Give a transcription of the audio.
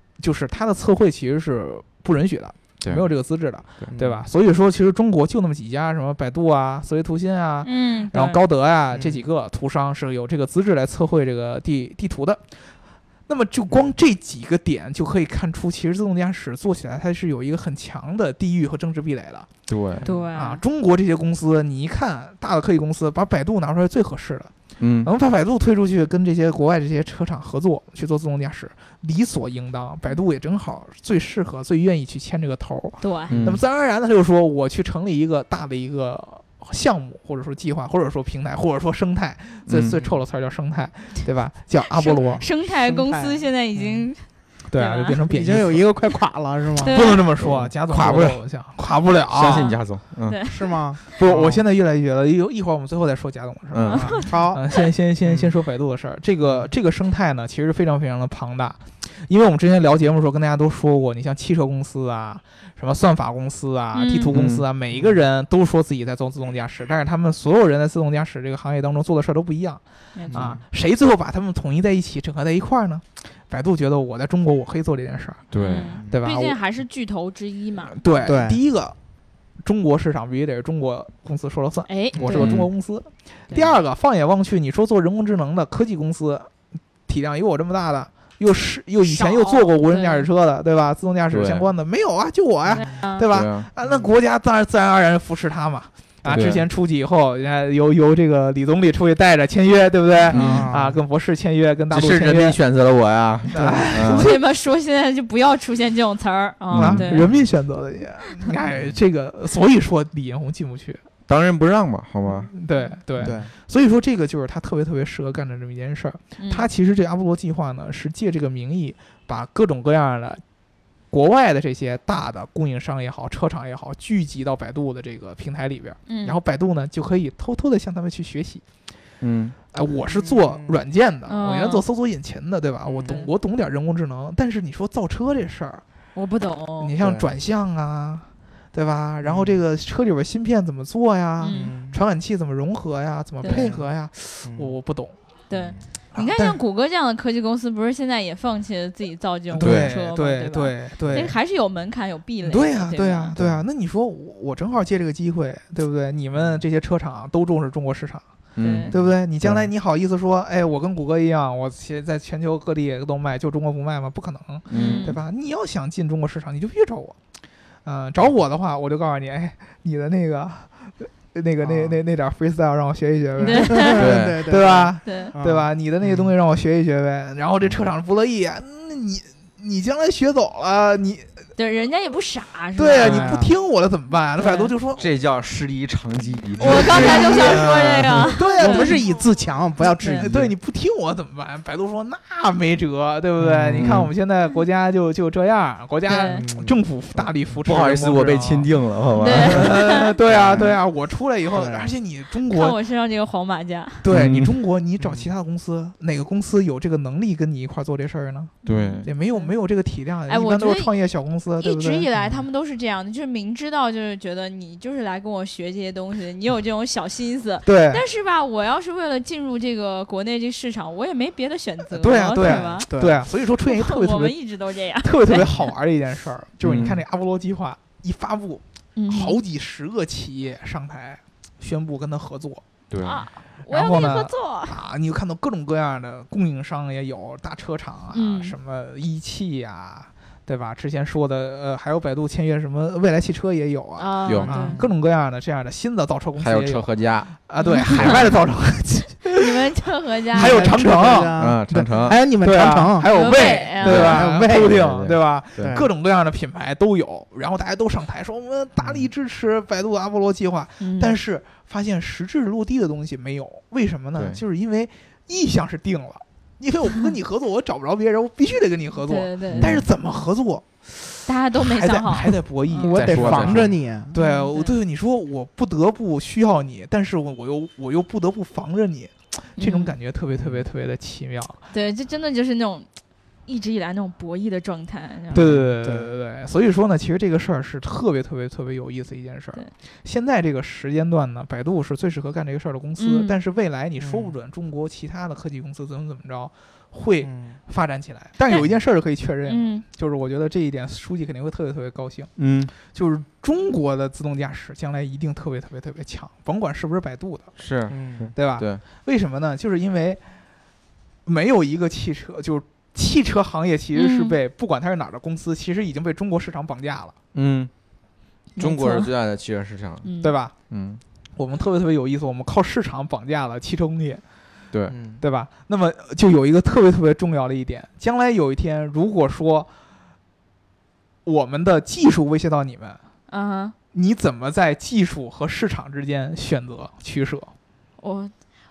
就是它的测绘其实是不允许的，对没有这个资质的，嗯对吧？？所以说，其实中国就那么几家，什么百度啊、搜维图新啊，嗯，然后对高德啊嗯这几个图商是有这个资质来测绘这个地地图的。那么就光这几个点就可以看出，其实自动驾驶做起来它是有一个很强的地域和政治壁垒的对，对啊。中国这些公司，你一看大的科技公司，把百度拿出来是最合适的，嗯能把百度推出去跟这些国外这些车厂合作去做自动驾驶，理所应当。百度也正好最适合、最愿意去牵这个头儿。对，嗯那么自然而然的，他就说我去成立一个大的一个项目，或者说计划，或者说平台，或者说生态，最嗯最臭的词儿叫生态，对吧？叫阿波罗，生态公生司态现在已经对对啊，吧就变成贬已义经词有一个快垮了是吗？对嗯不能这么说，啊贾总垮不了是我的偶像，垮不了。啊相信嗯贾总，嗯对是吗？不，哦我现在越来越觉得，一一会儿我们最后再说贾总的事儿嗯啊。好，嗯啊，先先先先说百度的事儿，这个这个生态呢，其实非常非常的庞大，因为我们之前聊节目的时候跟大家都说过，你像汽车公司啊，什么算法公司啊、嗯地图公司啊，每一个人都说自己在做自动驾驶，但是他们所有人在自动驾驶这个行业当中做的事儿都不一样没嗯错啊，谁最后把他们统一在一起，整合在一块儿呢？百度觉得我在中国我可以做这件事儿，对嗯对吧？毕我竟还是巨头之一嘛。对对第一个，中国市场必须得是中国公司说了算。哎，我是对嗯个中国公司。对第二个，放眼望去，你说做人工智能的科技公司，体量有我这么大的，又是又以前少又做过无人驾驶车的，对吧？自动驾驶对相关的没有啊，就我呀，啊对吧？吧？啊，那国家当然自然而然扶持他嘛。啊，对之前出去以后，人家由由这个李总理出去带着签约，对不对？嗯啊，跟博士签约，跟大这陆哎是签人民约选择了我呀，嗯为什么说现在就不要出现这种词儿啊？啊，对，嗯人民选择的也，哎，这个所以说李彦宏进不去，当仁不让嘛，好吗？嗯对对，对，所以说这个就是他特别特别适合干的这么一件事儿。嗯他其实这阿波罗计划呢，是借这个名义，把各种各样的国外的这些大的供应商也好、车厂也好，聚集到百度的这个平台里边儿，嗯然后百度呢就可以偷偷的向他们去学习。嗯哎，我是做软件的，嗯我原来做搜索引擎的，对吧？我懂嗯，我懂点人工智能，但是你说造车这事儿，我不懂，你像对转向啊，对吧？嗯然后这个车里边芯片怎么做呀？嗯传感器怎么融合呀？怎么对配合呀？嗯我我不懂。对，啊你看但像谷歌这样的科技公司，不是现在也放弃了自己造这种对车吗？对对吧，对这还是有门槛有壁垒的。对呀、啊对呀、呀，对呀、那你说我我正好借这个机会，对不对？你们这些车厂都重视中国市场，嗯，对不对？你将来对你好意思说，哎，我跟谷歌一样，我其在全球各地都卖，就中国不卖吗？不可能，嗯对吧？你要想进中国市场，你就必须找我。嗯、找我的话，我就告诉你，哎，你的那个。呃那个那啊那那点儿 freestyle 让我学一学呗， 对对对？嗯吧？对，啊对？吧？你的那些东西嗯让我学一学呗。然后这车厂不乐意，那你你将来学走了，你对，人家也不傻，是吧？对啊，对你啊不听我的怎么办啊？那百度就说，这叫师夷长技以哦制我刚才就想说这个，对啊，我们你是以自强，不要质疑。对你不听我怎么办？百度说那没辙，对不对？嗯你看我们现在国家就就这样，国家对嗯政府大力扶持。不好意思，我被钦亲。定了，好吧？对，呃 对啊，对啊，我出来以 后，对而且你 中看国，啊我身上这个黄马甲，对嗯你中国，你找其他公司，哪个公司有这个能力跟你一块儿做这事儿呢？对也没有没有这个体量，哎一我般觉都得是创业小公司，对嗯一不直以对？来他们都是这样的，就是明知道就是觉得你就是来跟我学这些东西，你有这种小心思。对但是吧，我要是为了进入这个国内这市场，我也没别的选择，对啊对啊吧？对对啊，所以说出现一个特别 我特别们一直都这样，特别特别好玩的一件事儿，就是你看嗯这阿波罗计划一发布，嗯好几十个企业上台宣布跟他合作对啊，我然要后跟你呢合作，啊，你就看到各种各样的供应商也有，大车厂啊，嗯什么一汽呀、对吧？之前说的呃，还有百度签约什么未来汽车也有啊。啊，有啊，对，各种各样的这样的新的造车公司还有也车有和家，啊，对，海外的造车， 你们特合家还哎有长城嗯，长城，还有哎你们对长啊，城，还有有蔚，蔚啊对吧？还有固蔚定，对吧？对各种各样的品牌都有，然后大家都上台说我们大力支持百度阿波罗计划，嗯是但是发现实质落地的东西没有，为什么呢？对就是因为意向是定了，因为我不跟你合作，我找不着别人，我必须得跟你合作。对嗯对，但是怎么合作大家都没还在想好还，在博弈。嗯我再得说再防说着你。对，嗯我对对你说，我不得不需要你，但是我我又我又不得不防着你，这种嗯感觉特别特别特别的奇妙。对，这真的就是那种一直以来那种博弈的状态。你知道吗对对对对对对对，所以说呢，其实这个事儿是特别特别特别有意思的一件事儿对。现在这个时间段呢，百度是最适合干这个事儿的公司，嗯但是未来你说不嗯准中国其他的科技公司怎么怎么着会嗯发展起来。但有一件事儿是可以确认的，嗯，就是我觉得这一点书记肯定会特别特别高兴，嗯，就是中国的自动驾驶将来一定特别特别特别强，甭管是不是百度的，是嗯对吧？对，为什么呢？就是因为没有一个汽车，就是汽车行业其实是嗯被、不管它是哪儿的公司，其实已经被中国市场绑架了，嗯，没中国是错最大的汽车市场，嗯对吧？嗯，我们特别特别有意思，我们靠市场绑架了汽车工业，对，嗯对吧？那么呃就有一个特别特别重要的一点，将来有一天，如果说我们的技术威胁到你们，啊哈，你怎么在技术和市场之间选择取舍？我